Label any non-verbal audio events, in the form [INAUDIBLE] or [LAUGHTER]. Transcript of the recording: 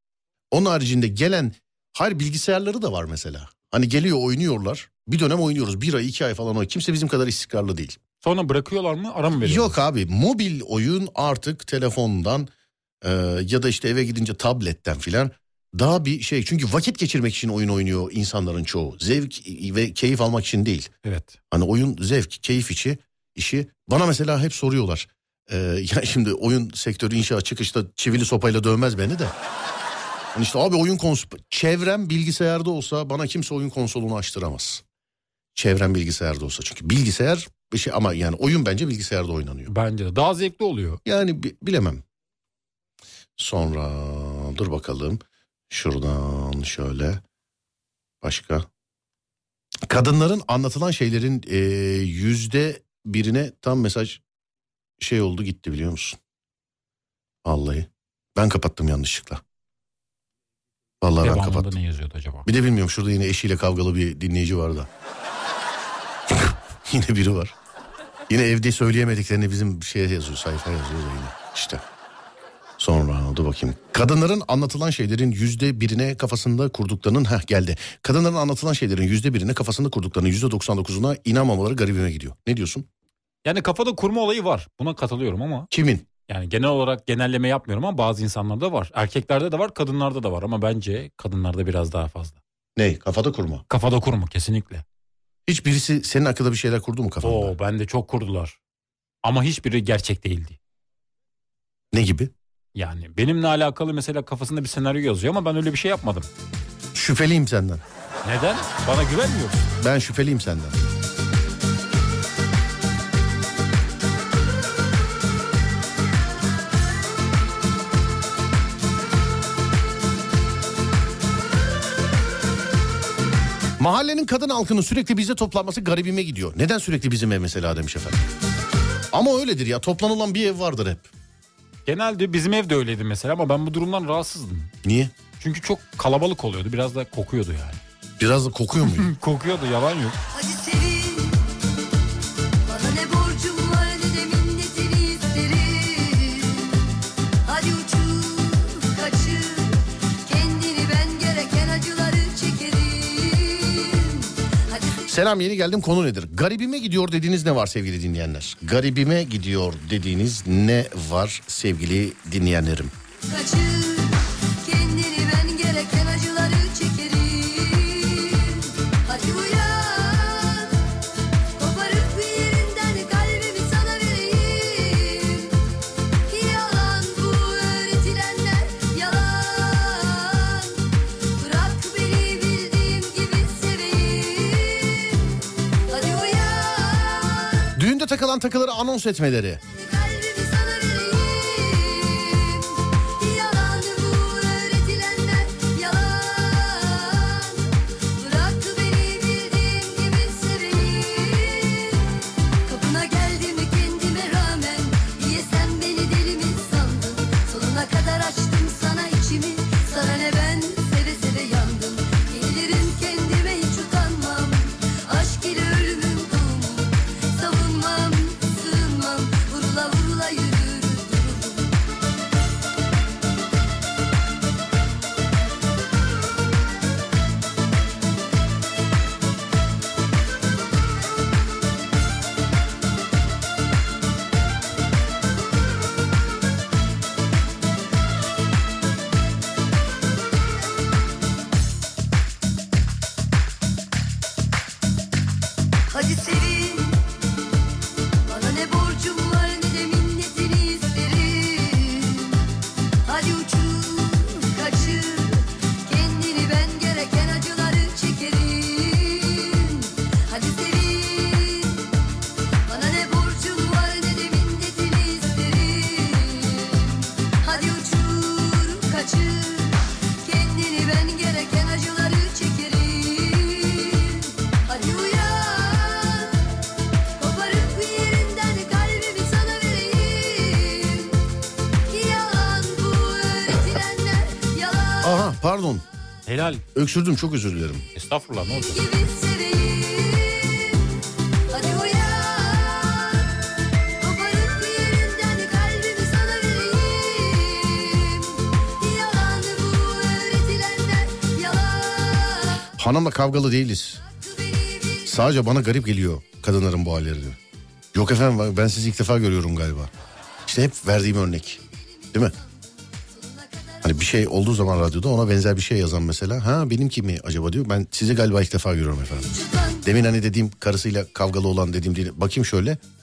Onun haricinde gelen hayır bilgisayarları da var mesela. Hani geliyor oynuyorlar. Bir dönem oynuyoruz. Bir ay iki ay falan oynuyor. Kimse bizim kadar istikrarlı değil. Sonra bırakıyorlar mı ara mı veriyorlar? Yok abi mobil oyun artık telefondan e, ya da işte eve gidince tabletten filan daha bir şey. Çünkü vakit geçirmek için oyun oynuyor insanların çoğu. Zevk ve keyif almak için değil. Evet. Hani oyun zevk, keyif içi işi. Bana mesela hep soruyorlar. E, [LAUGHS] ya şimdi oyun sektörü inşaat çıkışta çivili sopayla dövmez beni de. Hani işte abi oyun konsolu... Çevrem bilgisayarda olsa bana kimse oyun konsolunu açtıramaz. Çevrem bilgisayarda olsa. Çünkü bilgisayar bir şey ama yani oyun bence bilgisayarda oynanıyor. Bence de. Daha zevkli oluyor. Yani bi- bilemem. Sonra dur bakalım. Şuradan şöyle. Başka. Kadınların anlatılan şeylerin e, yüzde birine tam mesaj şey oldu gitti biliyor musun? Vallahi. Ben kapattım yanlışlıkla. Vallahi ben Devamında kapattım. ne yazıyordu acaba? Bir de bilmiyorum şurada yine eşiyle kavgalı bir dinleyici var da. [LAUGHS] yine biri var. Yine evde söyleyemediklerini bizim şeye yazıyor sayfa yazıyor da yine işte. Sonra oldu bakayım. Kadınların anlatılan şeylerin yüzde birine kafasında kurduklarının heh geldi. Kadınların anlatılan şeylerin yüzde birine kafasında kurduklarının yüzde 99'una inanmamaları garibime gidiyor. Ne diyorsun? Yani kafada kurma olayı var. Buna katılıyorum ama Kimin? yani genel olarak genelleme yapmıyorum ama bazı insanlarda var. Erkeklerde de var, kadınlarda da var ama bence kadınlarda biraz daha fazla. Ney? Kafada kurma. Kafada kurma kesinlikle. Hiç birisi senin hakkında bir şeyler kurdu mu kafanda? Oo bende çok kurdular. Ama hiçbiri gerçek değildi. Ne gibi? Yani benimle alakalı mesela kafasında bir senaryo yazıyor ama ben öyle bir şey yapmadım. Şüpheliyim senden. Neden? Bana güvenmiyor. Ben şüpheliyim senden. Mahallenin kadın halkının sürekli bize toplanması garibime gidiyor. Neden sürekli bizim ev mesela demiş efendim. Ama öyledir ya toplanılan bir ev vardır hep. Genelde bizim evde öyleydi mesela ama ben bu durumdan rahatsızdım. Niye? Çünkü çok kalabalık oluyordu. Biraz da kokuyordu yani. Biraz da kokuyor muyum? [LAUGHS] Kokuyordu yalan yok. Hadi sevin Bana ne borcum var ne de minnetini isterim Hadi uçur kaçır Kendini ben gereken acıları çekerim Hadi sevin Selam yeni geldim konu nedir? Garibime gidiyor dediğiniz ne var sevgili dinleyenler? Garibime gidiyor dediğiniz ne var sevgili dinleyenlerim? kaçır Kendini ben gereken acıları çekerim Hadi uyan Koparıp bir yerinden kalbimi sana vereyim Yalan bu öğretilenler yalan Bırak beni bildiğim gibi seveyim Hadi uyan Düğünde takılan takıları anons etmeleri. Kalbimi sana vereyim Yalan bu öğretilenler yalan Bırak beni bildiğim gibi seveyim Kapına geldim kendime rağmen Niye sen beni deli mi sandın Sonuna kadar açtım sana içimi Sana ne ben seve seve yandım Gelirim kendime hiç utanmam Aşk ile ölümüm doğumum Savunmam, sığınmam Vurula vurula yürür dururum Hadi sevin Bana ne borcum var ne de minnetini isterim Hadi uçur kaçır Kendini ben gereken acıları çekerim Hadi sevin Bana ne borcum var ne de minnetini isterim Hadi uçur kaçır Kendini ben gereken acıları çekerim Hadi uyan Koparıp bir yerinden kalbimi sana vereyim Yalan bu öğretilenler yalan Aha pardon Helal. öksürdüm çok özür dilerim. Estağfurullah ne olacak? gibi seveyim Hadi uyan Koparıp bir yerinden kalbimi sana vereyim Yalan bu öğretilenler yalan Hanımla kavgalı değiliz. Sadece bana garip geliyor kadınların bu halleri. diyor. Yok efendim ben sizi ilk defa görüyorum galiba. İşte hep verdiğim örnek. Değil mi? Hani bir şey olduğu zaman radyoda ona benzer bir şey yazan mesela. Ha benimki mi acaba diyor. Ben sizi galiba ilk defa görüyorum efendim. Demin hani dediğim karısıyla kavgalı olan dediğim değil. Bakayım şöyle.